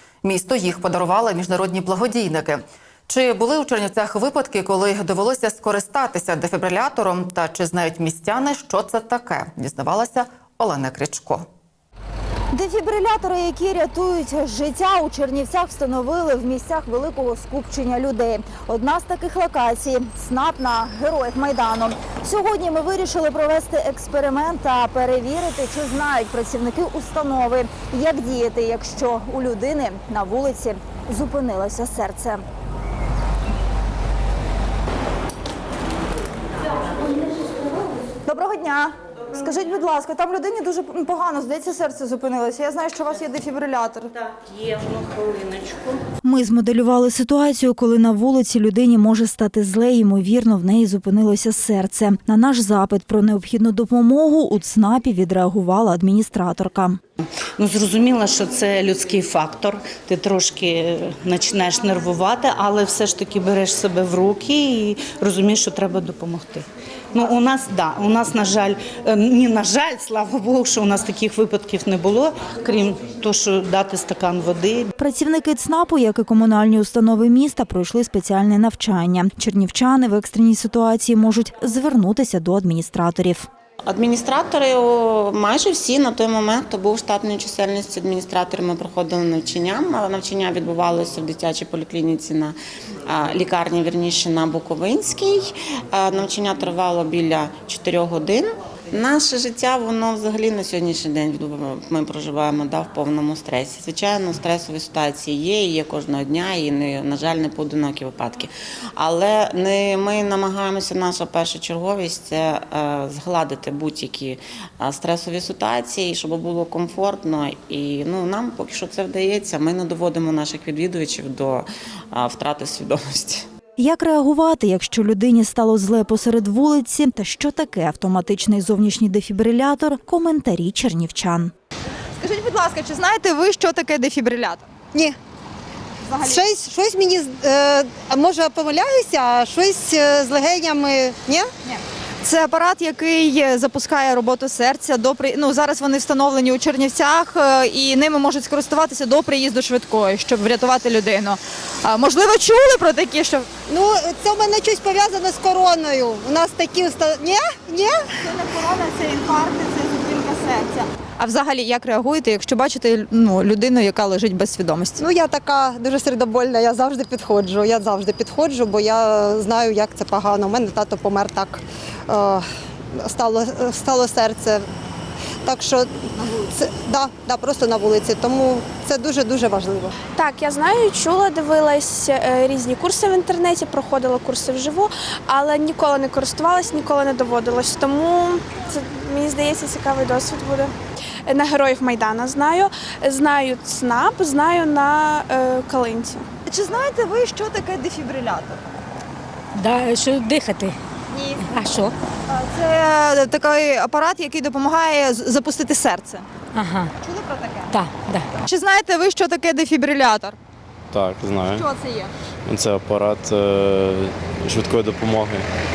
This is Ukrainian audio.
Місто їх подарували міжнародні благодійники. Чи були у Чернівцях випадки, коли довелося скористатися дефібрилятором, та чи знають містяни, що це таке? Дізнавалася Олена Крічко. Дефібрилятори, які рятують життя у Чернівцях, встановили в місцях великого скупчення людей. Одна з таких локацій СНАП на героїв майдану. Сьогодні ми вирішили провести експеримент та перевірити, чи знають працівники установи, як діяти, якщо у людини на вулиці зупинилося серце. Доброго дня. Скажіть, будь ласка, там людині дуже погано, здається, серце зупинилося. Я знаю, що у вас є дефібрилятор. Так, є воно хвилиночку. Ми змоделювали ситуацію, коли на вулиці людині може стати зле, ймовірно, в неї зупинилося серце. На наш запит про необхідну допомогу у ЦНАПі відреагувала адміністраторка. Ну зрозуміло, що це людський фактор. Ти трошки е, почнеш нервувати, але все ж таки береш себе в руки і розумієш, що треба допомогти. Ну у нас да, у нас на жаль, е, ні, на жаль, слава Богу, що у нас таких випадків не було, крім того, що дати стакан води. Працівники ЦНАПу, як і комунальні установи міста, пройшли спеціальне навчання. Чернівчани в екстреній ситуації можуть звернутися до адміністраторів. Адміністратори майже всі на той момент, хто був штатною чисельністю адміністраторами, проходили навчання. Навчання відбувалося в дитячій поліклініці на лікарні, вірніше на Буковинській. Навчання тривало біля 4 годин. Наше життя, воно взагалі на сьогоднішній день. Ми проживаємо да, в повному стресі. Звичайно, стресові ситуації є, і є кожного дня, і не на жаль, не поодинокі випадки. Але не ми намагаємося. Наша перша черговість це е, згладити будь-які е, стресові ситуації, щоб було комфортно. І ну нам поки що це вдається. Ми не доводимо наших відвідувачів до е, втрати свідомості. Як реагувати, якщо людині стало зле посеред вулиці, та що таке автоматичний зовнішній дефібрилятор? Коментарі чернівчан. Скажіть, будь ласка, чи знаєте ви, що таке дефібрилятор? Ні. Щось, щось мені е, може помиляюся, а щось е, з легенями. Ні? Це апарат, який е, запускає роботу серця до при... ну, зараз вони встановлені у Чернівцях е, і ними можуть скористуватися до приїзду швидкої, щоб врятувати людину. А, можливо, чули про такі, що Ну, це в мене щось пов'язане з короною. У нас такі. Ні? Ні? це не корона, це інфаркт, це зупинка серця. А взагалі, як реагуєте, якщо бачите ну, людину, яка лежить без свідомості? Ну я така дуже сердобольна, я завжди підходжу. Я завжди підходжу, бо я знаю, як це погано. У мене тато помер так, стало, стало серце. Так що це да, да, просто на вулиці. Тому це дуже-дуже важливо. Так, я знаю, чула, дивилась е, різні курси в інтернеті, проходила курси вживу, але ніколи не користувалась, ніколи не доводилось. Тому це мені здається цікавий досвід буде. Е, На героїв Майдана знаю, знаю ЦНАП, знаю на е, Калинці. Чи знаєте ви, що таке дефібрилятор? Да, що дихати. Ні. А що? Це такий апарат, який допомагає запустити серце. Ага, Чули про таке? так, да. Чи знаєте ви, що таке дефібрилятор? Так, знаю. Що це є? Це апарат е, швидкої допомоги.